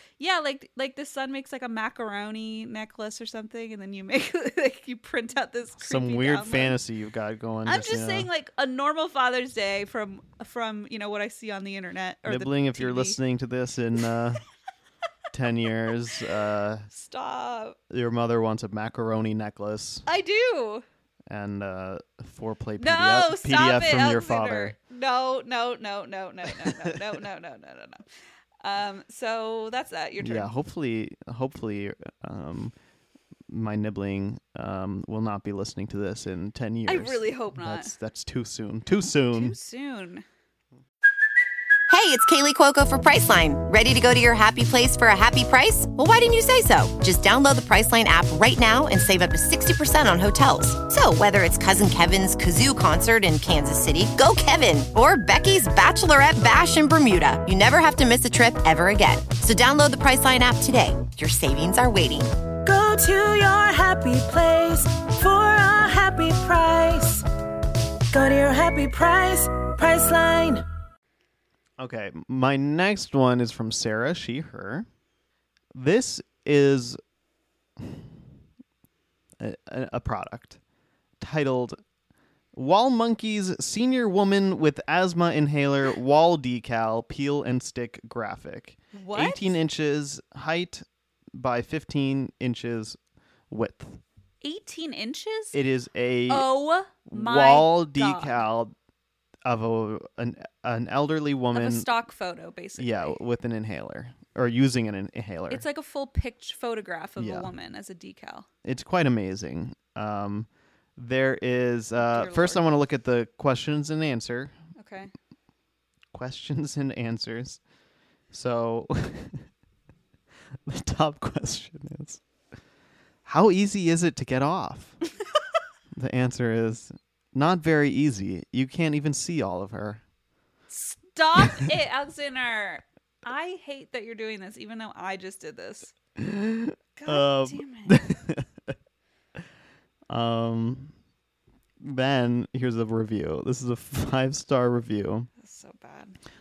Yeah, like like the son makes like a macaroni necklace or something, and then you make like you print out this Some creepy weird download. fantasy you've got going. I'm just yeah. saying, like a normal Father's Day from from you know what I see on the internet or the nibbling if you're TV. listening to this in uh, 10 years uh, Stop! your mother wants a macaroni necklace I do. and uh, foreplay No, pdf, stop PDF it, from your Alexander. father No, no, no, no, no, no, no, no, no, no, no, no, no. Um, so that's that. Your turn. yeah hopefully hopefully um, my nibbling um, will not be listening to this in 10 years I really hope not. that's that's too soon too soon Too soon. Hey, it's Kaylee Cuoco for Priceline. Ready to go to your happy place for a happy price? Well, why didn't you say so? Just download the Priceline app right now and save up to 60% on hotels. So, whether it's Cousin Kevin's Kazoo concert in Kansas City, go Kevin, or Becky's Bachelorette Bash in Bermuda, you never have to miss a trip ever again. So, download the Priceline app today. Your savings are waiting. Go to your happy place for a happy price. Go to your happy price, price line. Okay, my next one is from Sarah, she, her. This is a, a a product titled Wall Monkeys Senior Woman with Asthma Inhaler Wall Decal Peel and Stick Graphic. What? 18 inches height by 15 inches width. 18 inches. It is a oh my wall God. decal of a an, an elderly of woman a stock photo, basically. yeah, with an inhaler or using an in- inhaler. It's like a full picture photograph of Yeah. a woman as a decal. it's quite amazing. Um, there is uh, Dear first, I Lord. want to look at the questions and answer Okay. questions and answers. So, the top question is, how easy is it to get off? the answer is not very easy. You can't even see all of her. Stop it, Alexander. I hate that you're doing this, even though I just did this. God damn it. Um, then here's a review. This is a five star review. That's so bad.